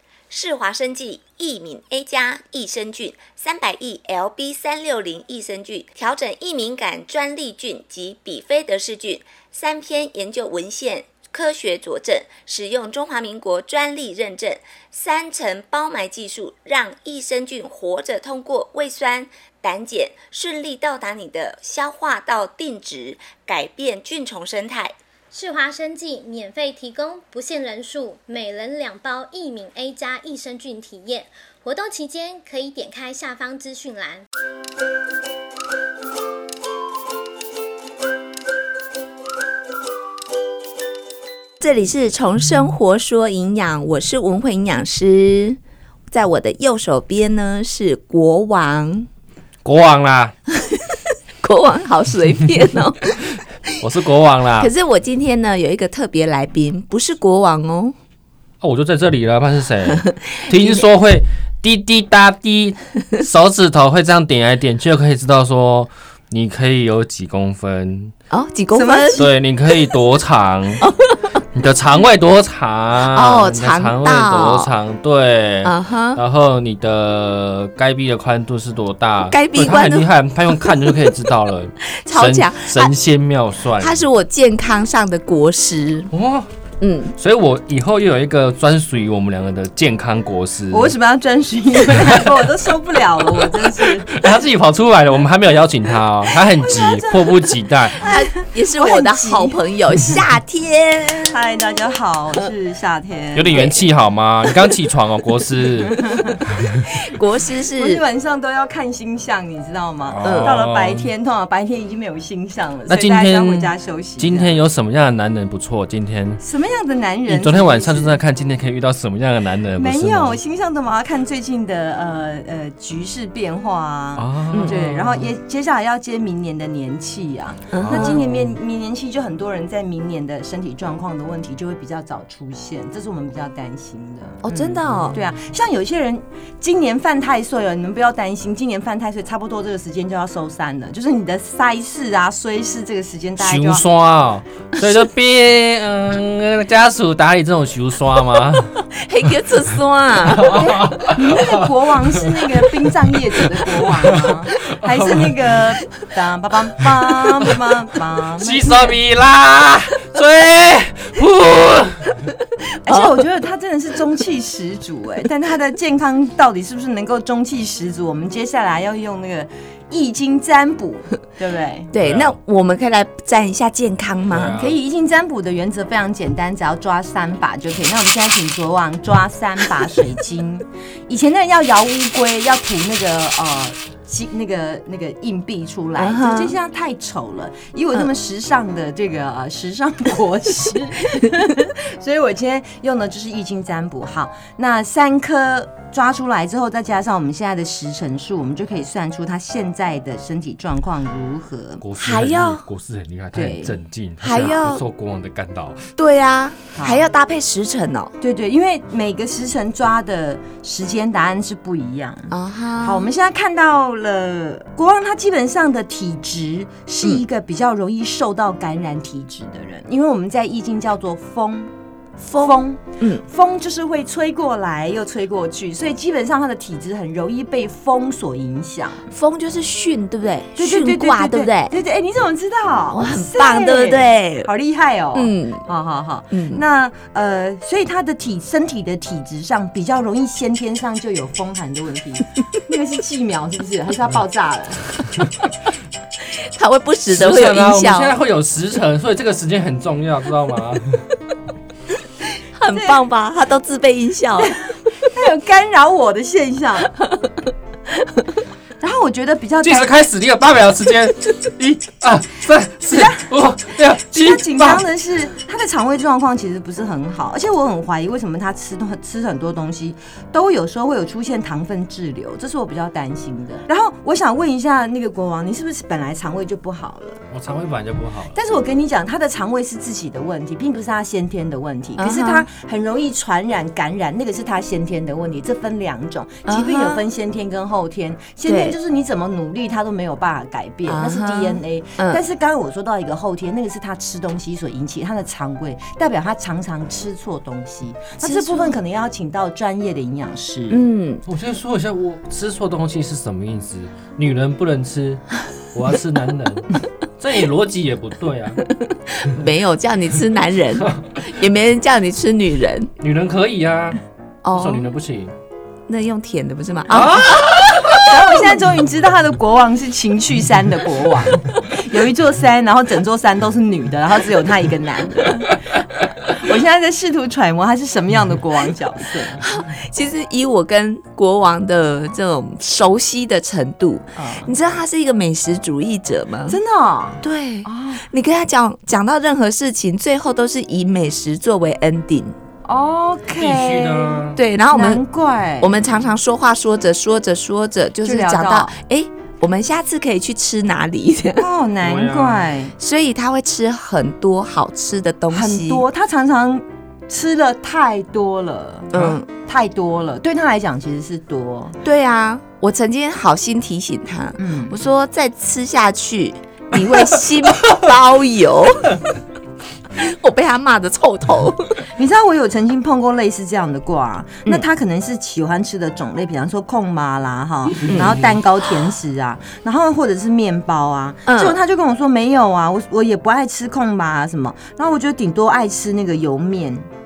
世华生技益敏 A 加益生菌三百亿 LB 三六零益生菌调整易敏感专利菌及比菲德氏菌三篇研究文献科学佐证，使用中华民国专利认证三层包埋技术，让益生菌活着通过胃酸。胆碱顺利到达你的消化道定植，改变菌虫生态。世华生技免费提供，不限人数，每人两包益敏 A 加益生菌体验。活动期间可以点开下方资讯栏。这里是从生活说营养，我是文慧营养师。在我的右手边呢是国王，国王啦， 国王好随便哦。我是国王啦 可，是我今天呢有一个特别来宾，不是国王哦，啊，我就在这里了，怕是 谁？听说会滴滴答滴，手指头会这样点来点去，就可以知道说你可以有几公 分，哦，几公分对，你可以多 长，你的肠胃多长，哦你的肠胃多长，对。啊哈。然后你的该壁的宽度是多大？该壁对他宽很度，厉害，他用看就可以知道了 超神强神仙妙算。他是我健康上的国师，哦，嗯，所以我以后又有一个专属于我们两个的健康国师。我为什 么要专心？你们两个我都受不了了，我真是 哎他自己跑出来了，我们还没有邀请他 哦，他很急，迫不及待。他也是我的好朋友。夏天，嗨，大家好，我是夏天，有点元气好吗？你刚起床哦，国师。国师我是是晚上都要看星象，你知道吗？哦到了白天，通常白天已经没有星象了，那所以今大家要天回家休息。今这样天有什么样的男人不错？今天什么样的男你人？昨天晚上就在看今天可以遇到什么样的男人？不没是吗有星象的嘛？要看最近的呃呃局势变化啊。啊嗯对，然后也接下来要接明年的年气啊，哦嗯那今年明明年气就很多人在明年的身体状况的问题就会比较早出现，这是我们比较担心的。哦，真的哦，对啊，像有些人今年犯太岁了，你们不要担心，今年犯太岁差不多这个时间就要收山了，就是你的塞事啊、衰事这个时间大家就熊要。刷哦，所以就别嗯家属打理这种熊刷 吗？黑哥子孙啊，你们那个国王是那个殡葬业者的国王吗？还是那个当梆梆梆梆梆？西索比拉追呼。而且我觉得他真的是中气十足哎、但他的健康到底是不是能够中气十足？我们接下来要用那个易经占卜，对不对？对，对啊那我们可以来占一下健康对吗啊？可以，易经占卜的原则非常简单，只要抓三把就可以。那我们现在请国王抓三把水晶。以前的人要摇乌龟，要吐那个呃金那个那个硬币出来啊哈，这这样太丑了。以我这么时尚的这个、呃、 时尚国师，所以我今天用的就是易经占卜。好，那三颗抓出来之后，再加上我们现在的时辰数，我们就可以算出他现在的身体状况如何。国师还很厉要国师很厉害，他对很镇静，他还是要不受国王的干扰。对呀，好还要搭配时辰哦。对对，因为每个时辰抓的时间答案是不一样。啊哈，好，我们现在看到了国王，他基本上的体质是一个比较容易受到感染体质的人，因为我们在易经叫做风。风，嗯嗯，风就是会吹过来又吹过去，所以基本上他的体质很容易被风所影响。风就是巽，对不对？对对对巽卦，对不对？对对，哎，你怎么知道？我很哇棒，塞对不？对？好厉害哦！嗯，嗯好好好，嗯，那呃，所以他的体身体的体质上比较容易先天上就有风寒的问 题，那个是气苗是不是？还是要爆炸了？它会不时的时会有辰啊，音我们现在效，会有时辰，所以这个时间很重要，知道 吗？很棒吧？它都自备音效，它 有干扰我的现 象。然后我觉得比较计时担开始，你有八秒时间，一、二、三、四、五、六、比较七、紧八张。的是他的肠胃状况其实不是很好，而且我很怀疑为什么他吃东吃很多东西都有时候会有出现糖分滞留，这是我比较担心的。然后我想问一下那个国王，你是不是本来肠胃就不好了？我肠胃本来就不好了。但是我跟你讲，他的肠胃是自己的问题，并不是他先天的问题。嗯哼可是他很容易传染感染，那个是他先天的问嗯题。这分两种，疾病有分先天跟后天。先天就是你怎么努力，他都没有办法改变，嗯那是哼 DNA。嗯但是刚刚我说到一个后天，那个是他吃东西所引起他的肠胃，代表他常常吃错东西。那吃这部分错可能要请到专业的营养师。嗯，我先说一下，我吃错东西是什么意思？女人不能吃， 我要吃男人，这也逻辑也不对啊。没有叫你吃男人，也没人叫你吃女人女人可以啊，为什么女哦。人不行？那用舔的不是吗？啊，然 后我现在终于知道他的国王是情趣山的国王， 有一座山，然后整座山都是女的，然后只有他一个男的。我现在在试图揣摩他是什么样的国王角色。其实以我跟国王的这种熟悉的程度，你知道他是一个美食主义者吗？真的哦，对，你跟他讲讲到任何事情，最后都是以美食作为 ending。哦，OK，必须的啊。对，然后我们难怪我们常常说话说着说着说着，就是就聊讲到到哎，我们下次可以去吃哪里？ 哦，难怪所以他会吃很多好吃的东西，很多，他常常吃了太多了，嗯，太多了，对他来讲其实是多，对啊，我曾经好心提醒他，嗯我，说再吃下去你会心包 油。我被他骂的臭头，你知道我有曾经碰过类似这样的卦，啊嗯那他可能是喜欢吃的种类，比方说控妈啦哈，嗯然后蛋糕、甜食啊，然后或者是面包啊。嗯结果他就跟我说没有啊，我我也不爱吃控妈啊什么，然后我觉得顶多爱吃那个油面，